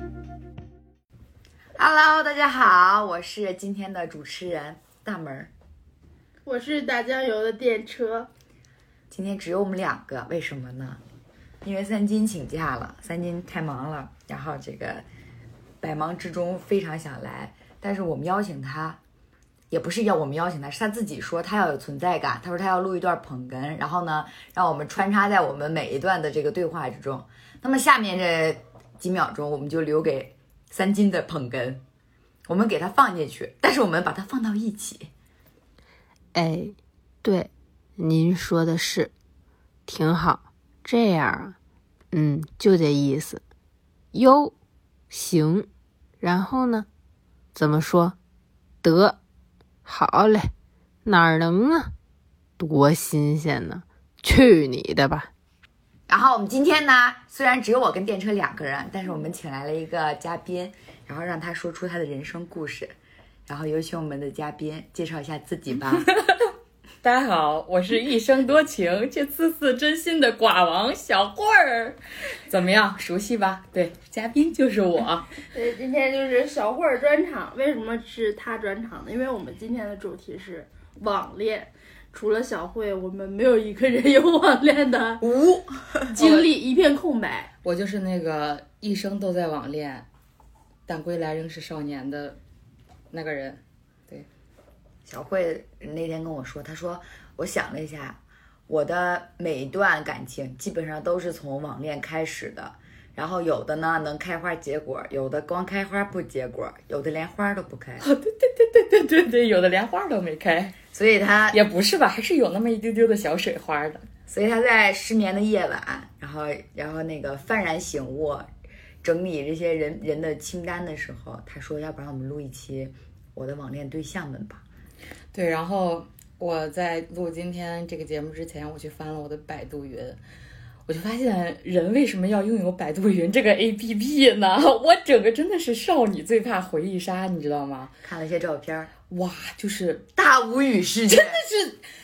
Hello，大家好，我是今天的主持人大门儿。我是打酱油的电车，今天只有我们两个，为什么呢？因为三金请假了，三金太忙了，然后这个百忙之中非常想来，但是我们邀请他，也不是要我们邀请他，是他自己说他要有存在感，他说他要录一段捧哏，然后呢，让我们穿插在我们每一段的这个对话之中。那么下面这几秒钟，我们就留给三金的捧哏，我们给他放进去，但是我们把它放到一起。哎，对，您说的是，挺好。这样啊，嗯，就这意思。哟，行。然后呢，怎么说？得，好嘞。哪儿能啊？多新鲜呢！去你的吧！然后我们今天呢，虽然只有我跟电车两个人，但是我们请来了一个嘉宾，然后让他说出他的人生故事。然后有请我们的嘉宾介绍一下自己吧。大家好，我是一生多情却次次真心的寡王小慧儿，怎么样，熟悉吧？对，嘉宾就是我。对，呃今天就是小慧儿专场。为什么是她专场呢？因为我们今天的主题是网恋。除了小慧，我们没有一个人有网恋 的五、经历，一片空白。我就是那个一生都在网恋，但归来仍是少年的那个人。小慧那天跟我说，她说我想了一下，我的每一段感情基本上都是从网恋开始的，然后有的呢能开花结果，有的光开花不结果，有的连花都不开。啊对对对，有的连花都没开，所以 她也不是吧，还是有那么一丢丢的小水花的。所以他在失眠的夜晚，然后然后那个幡然醒悟，整理这些人人的清单的时候，他说：“要不然我们录一期我的网恋对象们吧。对，然后我在录今天这个节目之前，我去翻了我的百度云，我就发现人为什么要拥有百度云这个 APP 呢？ 我整个真的是少女最怕回忆杀，你知道吗？”看了一些照片儿，哇，就是大无语世界。